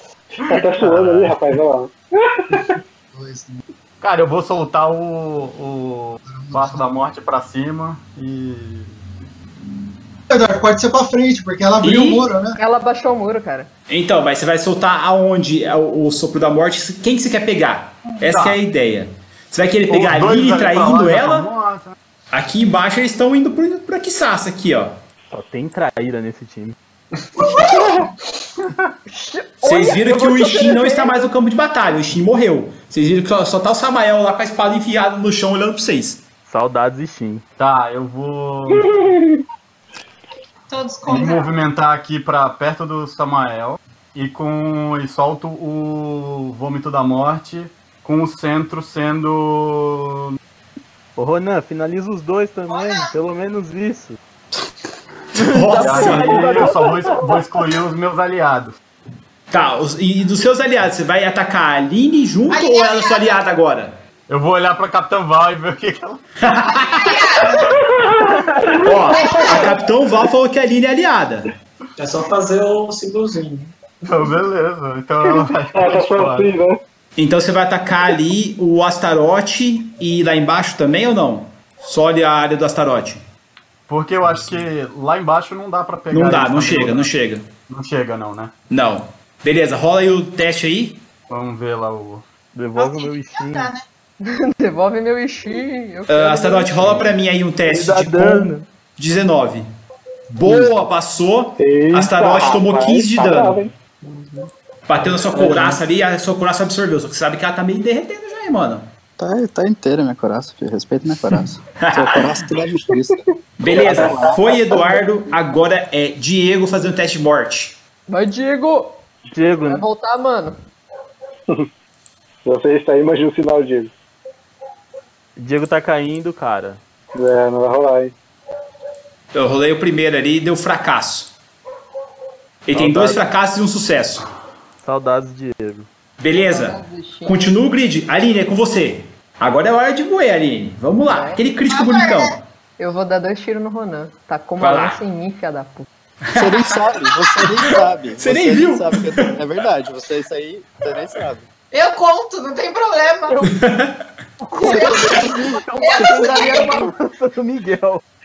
Tá até suando ali, rapaz, olha lá. Cara, eu vou soltar o, o Passo da Morte pra cima e... Eduardo, pode ser pra frente, porque ela abriu Ih. o muro, né? Ela abaixou o muro, cara. Então, mas você vai soltar aonde é o, o sopro da morte? Quem que você quer pegar? Essa Tá. que é a ideia. Você vai querer Os pegar dois ali, ali pra lá, traindo já ela? tá morto, né? Aqui embaixo eles estão indo por- pra Kissaça aqui, ó. Só tem traíra nesse time. Vocês Olha, viram eu que vou o te Ishin não oferecer. está mais no campo de batalha, o Ishin morreu. Vocês viram que só, só tá o Samael lá com a espada enfiada no chão olhando pra vocês. Saudades Ishin. Tá, eu vou... Todos contra. me movimentar aqui pra perto do Samael e com e solto o vômito da morte com o centro sendo Ô Ronan, finaliza os dois também, pelo menos isso. Tá E aí eu só vou, es- vou excluir os meus aliados. Tá, os- e dos seus aliados, você vai atacar a Aline junto ou ela é sua aliada agora? Eu vou olhar pra Capitã Val e ver o que que ela. Ó, a Capitão Val falou que a Aline é aliada. É só fazer o símbolozinho. Então, beleza. Então ela vai. Então você vai atacar ali o Astarote e lá embaixo também ou não? Só olha a área do Astarote. Porque eu acho que lá embaixo não dá pra pegar. Não dá, eles não também, chega, né? não chega. Não chega, não, né? Não. Beleza, rola aí o teste aí. Vamos ver lá o. Devolve o meu Ishin. Devolve meu Ishin. eu quero Ah, Astarote, meu rola pra mim aí um teste dá de com 19. Boa, passou. Astarote tomou rapaz, 15 de tá bravo, dano. hein? Bateu na sua couraça ali, a sua couraça absorveu. Só que você sabe que ela tá meio derretendo já, hein, mano. Tá, tá inteira minha coraça, filho. Respeita minha coraça. é Sua tá coraça que leva Cristo. Beleza, foi Eduardo, agora é Diego fazendo teste de morte. Vai, Diego! né? Diego, Vai voltar, mano. Você está aí, imagina o sinal, Diego. Diego tá caindo, cara. É, não vai rolar, hein? Eu rolei o primeiro ali e deu fracasso. Ele tem dois fracassos e um sucesso. Saudades, Diego. Beleza? Continua o grid. Aline, é com você. Agora é hora de moer, Aline. Vamos lá. Aquele crítico é bonitão. né? Eu vou dar dois tiros no Ronan. Tá com uma Vai lá. lança em mim, filha da puta. Você nem sabe, você nem sabe. Você nem viu. sabe que eu tô- é verdade, você isso aí, você nem sabe. Eu conto, não tem problema. Eu, do Miguel.